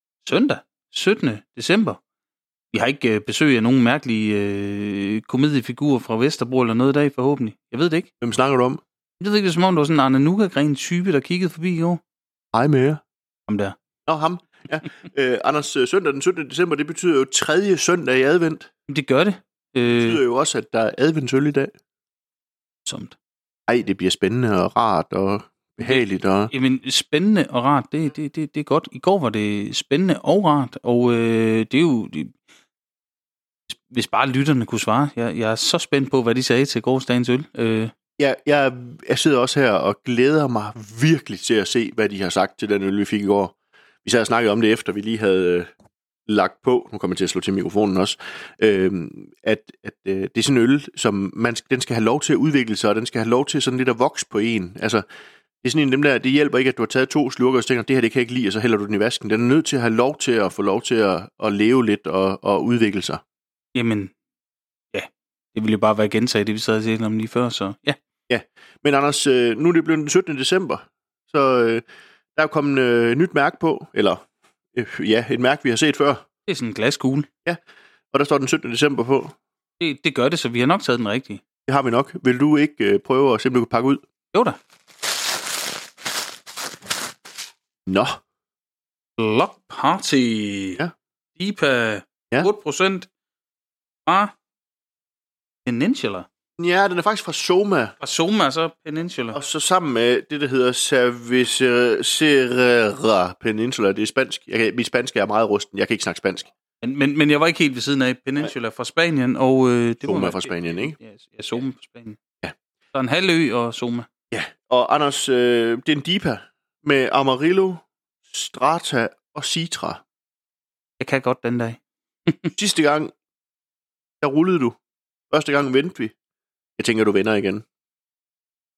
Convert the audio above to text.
søndag, 17. december. Vi har ikke øh, besøg af nogen mærkelige øh, komediefigurer fra Vesterbro eller noget i dag, forhåbentlig. Jeg ved det ikke. Hvem snakker du om? Jeg ved ikke, det er som om, det var sådan en Arne Nuka-gren type, der kiggede forbi i år. Hej med jer. Ham der. Nå, ham. Ja. Øh, Anders, øh, søndag den 17. december, det betyder jo tredje søndag i advent. Jamen, det gør det. Det Øh, betyder jo også, at der er adventsøl i dag. somt. Ej, det bliver spændende og rart og behageligt. Og... Jamen, spændende og rart, det, det, det, det er godt. I går var det spændende og rart, og øh, det er jo... Det, hvis bare lytterne kunne svare. Jeg, jeg er så spændt på, hvad de sagde til gårdsdagens øl. Øh, Jeg, jeg, jeg sidder også her og glæder mig virkelig til at se, hvad de har sagt til den øl, vi fik i går. Vi sad og snakkede om det, efter vi lige havde øh, lagt på. Nu kommer jeg til at slå til mikrofonen også. Øh, at at øh, det er sådan en øl, som man, den skal have lov til at udvikle sig, og den skal have lov til sådan lidt at vokse på en. Altså, det er sådan en af dem der, det hjælper ikke, at du har taget to slurker og så tænker, det her det kan jeg ikke lide, og så hælder du den i vasken. Den er nødt til at have lov til at få lov til at, at leve lidt og, og udvikle sig. jamen, ja. Det ville jo bare være gensag, det vi sad og talte om lige før, så ja. Men Anders, øh, nu er det blevet den 17. december, så øh, der er kommet øh, et nyt mærke på, eller øh, ja, et mærke, vi har set før, Det er sådan en glaskugle. og der står den 17. december på. Det, det gør det, så vi har nok taget den rigtige. Det har vi nok. Vil du ikke øh, prøve at se, om du kan pakke ud? Jo da. Nå, Block Party. Ja. IPA. Ja. 8% fra Peninsula. ja, den er faktisk fra Soma, Fra Soma, så Peninsula. og så sammen med det, der hedder Cervecera Peninsula. Det er spansk. Jeg kan, mit spansk er meget rusten. Jeg kan ikke snakke spansk. Men, men, men jeg var ikke helt ved siden af Peninsula fra Spanien, og... Øh, det Soma var, fra Spanien, ikke? Ja, ja Soma fra Spanien. Ja. Så en halv ø og Soma. Ja, og Anders, øh, det er en dipa med Amarillo, Strata og Citra. Jeg kan godt den dag. Sidste gang, der rullede du. Første gang vendte vi. Jeg tænker, du vender igen.